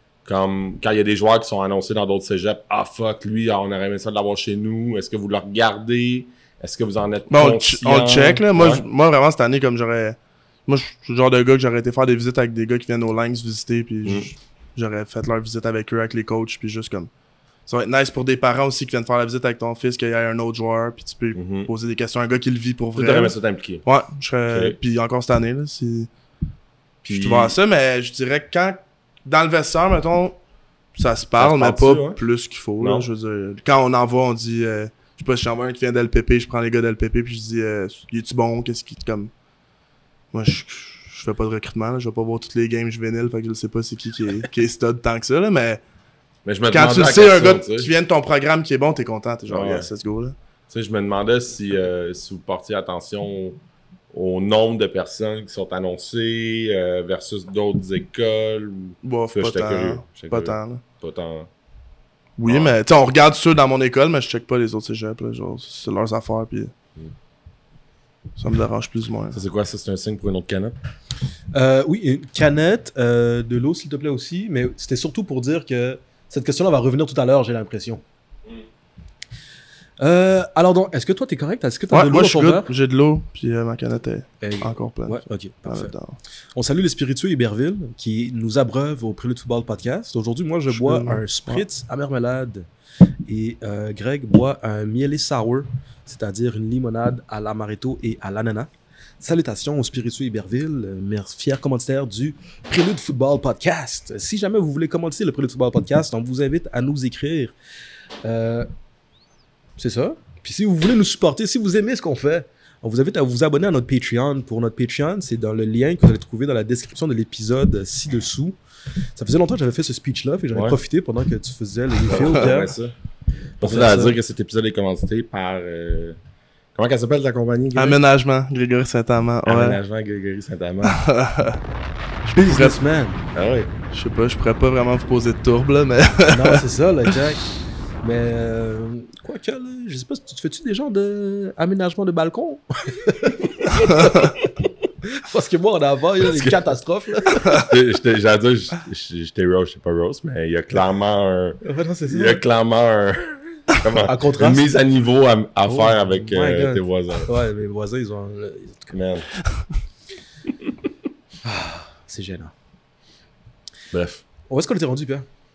comme quand il y a des joueurs qui sont annoncés dans d'autres cégeps, ah fuck, lui, ah, on aurait aimé ça de l'avoir chez nous, est-ce que vous le regardez? Est-ce que vous en êtes Bon, conscient? on le check, là. Moi, Ouais. moi, vraiment, cette année, comme j'aurais. Moi, je suis le genre de gars que j'aurais été faire des visites avec des gars qui viennent aux Lynx visiter, puis Mm. j'aurais fait leur visite avec eux, avec les coachs, puis juste comme. ça va être nice pour des parents aussi qui viennent faire la visite avec ton fils, qu'il y ait un autre joueur, puis tu peux Mhm. poser des questions à un gars qui le vit pour Tu vrai. devrais ça t'impliquer. Ouais, je serais. Puis encore cette année, là, si. Puis, Je te vois à ça, mais je dirais que quand. Dans le vestiaire, mettons, ça se parle, se mais pas ouais? plus qu'il faut. Là, je veux dire, quand on envoie, on dit. euh, je sais pas si j'envoie un qui vient d'LPP, je prends les gars d'LPP, puis je dis. Euh, il est-tu bon? Qu'est-ce qui. Comme. Moi, je. Je fais pas de recrutement, là, je vais pas voir toutes les games juvéniles, fait que je sais pas c'est qui qui est, qui est stud tant que ça, là, mais Mais je me quand tu sais, un gars qui vient de ton programme qui est bon, t'es content, t'es genre, Ouais. yes, let's go, là. Tu sais, je me demandais si, euh, si vous portiez attention au nombre de personnes qui sont annoncées euh, versus d'autres écoles ou Bof, Ça, pas curieux. tant. Pas tant, là. pas tant. Oui, mais tu sais, on regarde ceux dans mon école, mais je check pas les autres cégeps. Là, genre, c'est leurs affaires, puis Mm. ça me dérange plus ou moins. Ça, c'est quoi ça? C'est un signe pour une autre canette? Euh, oui, une canette, euh, de l'eau s'il te plaît aussi, mais c'était surtout pour dire que cette question-là va revenir tout à l'heure, j'ai l'impression. Euh, alors donc, est-ce que toi t'es correct? Est-ce que t'as Ouais, de l'eau dans ton verre? J'ai de l'eau, puis euh, ma canette est Eh, encore pleine. Ouais, ok, Ah, parfait. On salue les spiritueux Iberville qui nous abreuve au Prélude Football Podcast. Aujourd'hui, moi, je Je bois un spritz à marmelade et euh, Greg boit un mielé sour, c'est-à-dire une limonade à l'amaretto et à l'ananas. Salutations aux spiritueux Iberville, euh, fier commanditaire du Prélude Football Podcast. Si jamais vous voulez commenter le Prélude Football Podcast, on vous invite à nous écrire. Euh, c'est ça. Puis si vous voulez nous supporter, si vous aimez ce qu'on fait, on vous invite à vous abonner à notre Patreon. Pour notre Patreon, c'est dans le lien que vous allez trouver dans la description de l'épisode ci-dessous. Ça faisait longtemps que j'avais fait ce speech-là, et j'en ai Ouais. profité pendant que tu faisais le refill, Pierre. Ouais, ça. À ça. dire que cet épisode est commandité par. euh, Comment qu'elle s'appelle ta compagnie? Greg? Aménagement, Grégory Saint-Amand. Ouais. Aménagement Grégory Saint-Amand. Businessman. ah ouais. Je sais pas, je pourrais pas vraiment vous poser de tourbe, là, mais. non, c'est ça, là, Jack. Mais, euh, quoi que, là, je sais pas, tu fais-tu des genres de aménagement de balcon? Parce que moi, en avant, il y a des que- catastrophes, J'allais dire, j'étais Rose, j'étais pas Rose, mais il y a clairement un. Ouais, non, c'est Il y a clairement un. Comment? Un contraste. Une mise à niveau à, à Oh faire avec euh, tes voisins. Ouais, mes voisins, ils ont... Man. C'est gênant. Bref. Où est-ce qu'on était rendu, Pierre?